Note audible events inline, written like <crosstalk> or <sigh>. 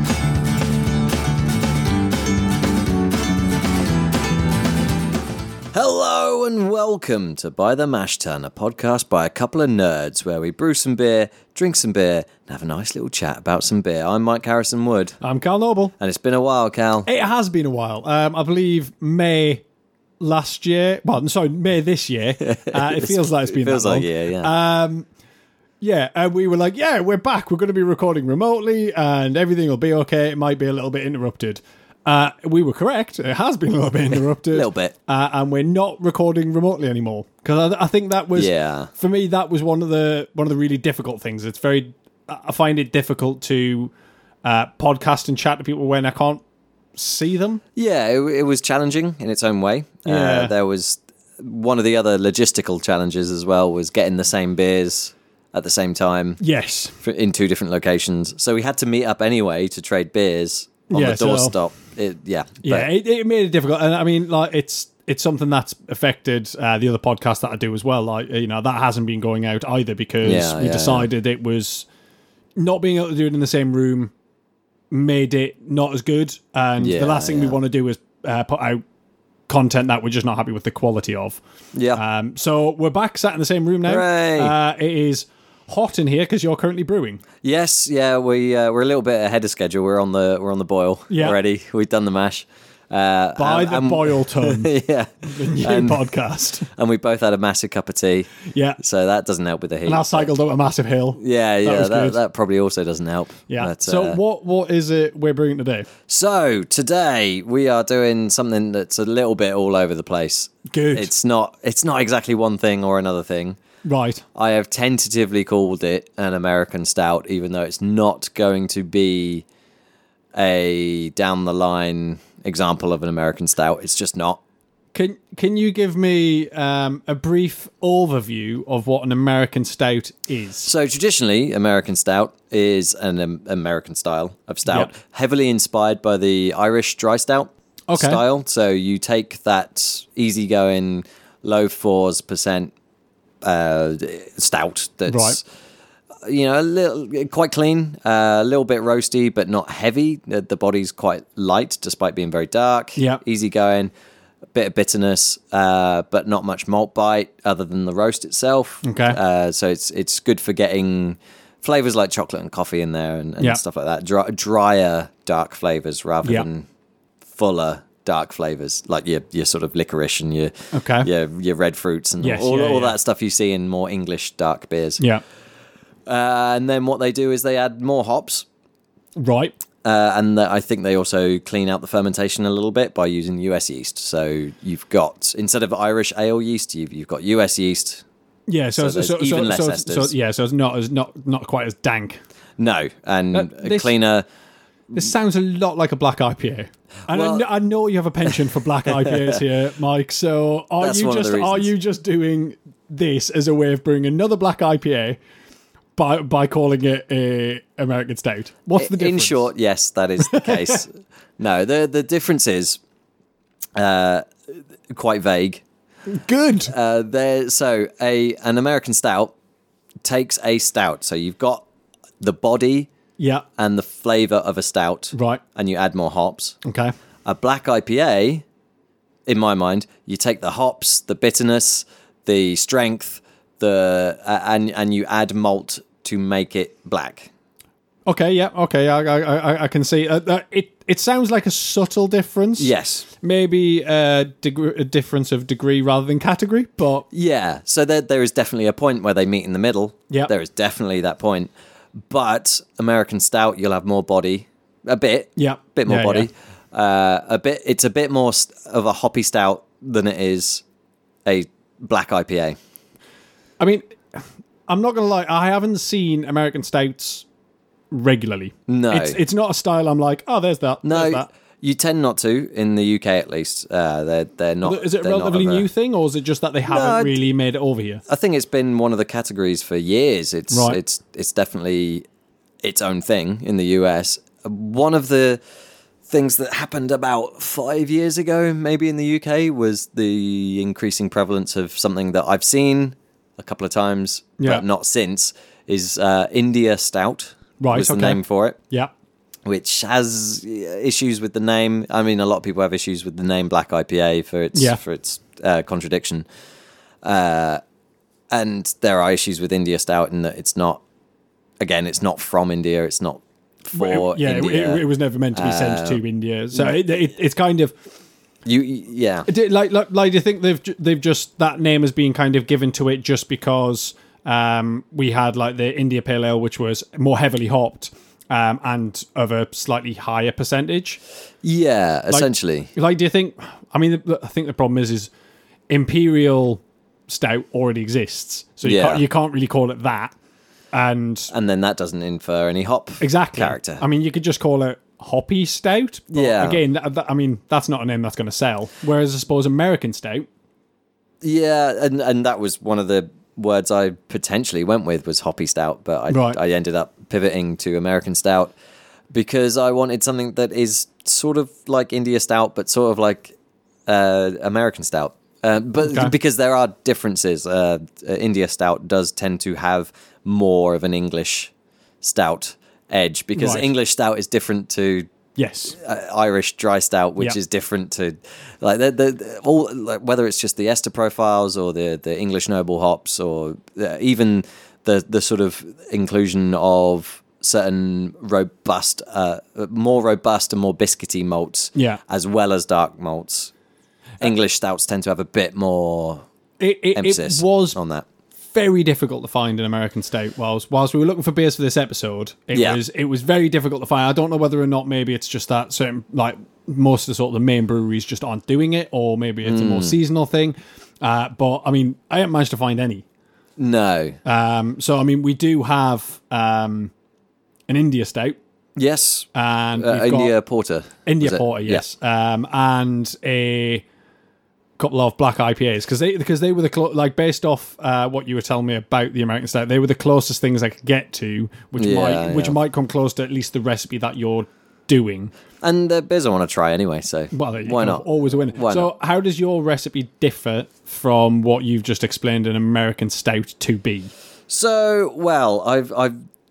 Hello and welcome to By the Mash Tun, a podcast by a couple of nerds where we brew some beer, drink some beer, and have a nice little chat about some beer. I'm Mike Harrison Wood, I'm Cal Noble. and it's been a while, Cal. It has been a while. Um, I believe May last year. Well, no, sorry, May <laughs> this year. Uh, it feels like it's been feels that like long. Uh, yeah, yeah. Yeah, and we were like, yeah, we're back. We're going to be recording remotely, and everything will be okay. It might be a little bit interrupted. Uh, we were correct. It has been a little bit <laughs> interrupted. Little bit. Uh, and we're not recording remotely anymore because I, I think that was Yeah. for me that was one of the one of the really difficult things. It's very I I find it difficult to uh, podcast and chat to people when I can't see them. Yeah, it, it was challenging in its own way. Uh, Yeah. there was one of the other logistical challenges as well was getting the same beers at the same time Yes, for, in two different locations. So we had to meet up anyway to trade beers on Yeah, the so- doorstop. It, yeah, yeah, but- it, it made it difficult, and I mean, like, it's it's something that's affected uh, the other podcast that I do as well. Like, you know, that hasn't been going out either because Yeah, we yeah, decided it was not being able to do it in the same room made it not as good, and Yeah, the last thing we yeah. want to do is uh, put out content that we're just not happy with the quality of. yeah. Um, so we're back sat in the same room now. Hooray. Uh, it is hot in here because you're currently brewing. Yes, yeah, we uh, we're a little bit ahead of schedule. We're on the we're on the boil Yeah. already. We've done the mash. Uh, By and- the and- boil tone, <laughs> yeah, <laughs> new podcast. and we both had a massive cup of tea, Yeah. so that doesn't help with the heat. And I cycled up a massive hill. yeah, yeah, was that, that, good. probably also doesn't help. Yeah. But, so uh, what what is it we're bringing today? So today we are doing something that's a little bit all over the place. Good. It's not it's not exactly one thing or another thing. Right. I have tentatively called it an American stout, even though it's not going to be a down the line example of an American stout. It's just not. Can can you give me um, a brief overview of what an American stout is? So traditionally, American stout is an um, American style of stout, Yep. heavily inspired by the Irish dry stout Okay. style. So you take that easygoing, low fours percent uh, stout that's Right. you know a little quite clean, uh, a little bit roasty, but not heavy. The, the body's quite light, despite being very dark. Yep. easygoing. A bit of bitterness, uh, but not much malt bite other than the roast itself. Okay. Uh, so it's it's good for getting flavors like chocolate and coffee in there and, and Yeah. stuff like that. Dry, drier dark flavors rather Yeah. than fuller dark flavors like your your sort of licorice and your Okay. your, your red fruits and Yes, all, yeah, all yeah. that stuff you see in more English dark beers. Yeah. Uh, and then what they do is they add more hops. Right. Uh, and that I think they also clean out the fermentation a little bit by using US yeast. So you've got instead of Irish ale yeast, you've, you've got US yeast, Yeah. So So there's so, so, even so, less so, so, esters. yeah. So it's not as not not quite as dank. No, and Uh, this- cleaner. This sounds a lot like a black IPA. And Well- I, know, I know you have a penchant for <laughs> black IPAs here, Mike. So are That's you one of the just are reasons. you just doing this as a way of brewing another black IPA by by calling it a American stout? What's the difference? In short, yes, that is the <laughs> case. no, the the difference is uh, quite vague. good. Uh, there, so a an American stout takes a stout. So you've got the body yeah. and the flavour of a stout, Right. And you add more hops. Okay. A black IPA, in my mind, you take the hops, the bitterness, the strength, the uh, and and you add malt to make it black. Okay. Yeah. Okay. I I, I, I can see. Uh, uh, it it sounds like a subtle difference. Yes, Maybe a, deg- a difference of degree rather than category, but Yeah, so there there is definitely a point where they meet in the middle. Yep. there is definitely that point. But American Stout, you'll have more body, a bit. Yeah. bit more Yeah, body. Uh, a bit. It's a bit more st- of a hoppy stout than it is a black IPA. I mean, I'm not gonna lie. I haven't seen American stouts regularly. No. it's it's not a style. I'm like, oh, there's that. No, there's that. you tend not to in the UK at least. Uh, they're they're not. Is it a they're not relatively of a- new thing, or is it just that they haven't I- really made it over here? I think it's been one of the categories for years. It's Right. it's it's definitely its own thing in the US. one of the things that happened about five years ago, maybe in the UK, was the increasing prevalence of something that I've seen a couple of times, Yeah. but not since, is uh, India Stout. Right, was okay. the name for it, Yeah. which has uh, issues with the name. I mean, a lot of people have issues with the name Black IPA for its Yeah. for its uh, contradiction, uh, and there are issues with India Stout in that it's not. Again, it's not from India. It's not for yeah, it- India. It, it was never meant to be sent Uh, to India, so it, it, it's kind of you, yeah. It did- like like, like do you think they've ju- they've just that name has been kind of given to it just because um, we had like the India Pale Ale, which was more heavily hopped um, and of a slightly higher percentage. Yeah, essentially. Like, do you think? I mean, the- I think the problem is is imperial stout already exists, so you Yeah. can't you can't really call it that. And and then that doesn't infer any hop exactly character. I mean, you could just call it hoppy stout. But Yeah. Again, that, that- I mean, that's not a name that's going to sell. Whereas I suppose American stout. yeah, and and that was one of the words I potentially went with was hoppy stout, but I Right. I ended up pivoting to American stout because I wanted something that is sort of like India stout, but sort of like uh, American stout. Uh, but Okay. because there are differences, uh, India stout does tend to have more of an English stout edge because Right. English stout is different to Yes. uh, Irish dry stout, which Yeah. is different to like the, the, the- all like, whether it's just the ester profiles or the the English noble hops or uh, even the the sort of inclusion of certain robust, uh, more robust and more biscuity malts, Yeah. as well as dark malts. English stouts tend to have a bit more It, it, it emphasis was on that. very difficult to find an American stout. Whilst whilst we were looking for beers for this episode, it Yeah. was it was very difficult to find. I don't know whether or not maybe it's just that certain like most of the sort of the main breweries just aren't doing it, or maybe it's a Hmm. more seasonal thing. Uh, but I mean, I haven't managed to find any. No. Um, so I mean, we do have um, an India stout yes. and Uh, we've got India Porter. India was it? Porter, yes, um, and a couple of black IPAs because they because they were the clo- like based off uh, what you were telling me about the American stout, they were the closest things I could get to, which Yeah, might which yeah. might come close to at least the recipe that you're doing. Yeah. And uh, beers I want to try anyway, so Well, there you why go, not? Always a winner. Why so, how does your recipe differ from what you've just explained an American stout to be? So well, I've I've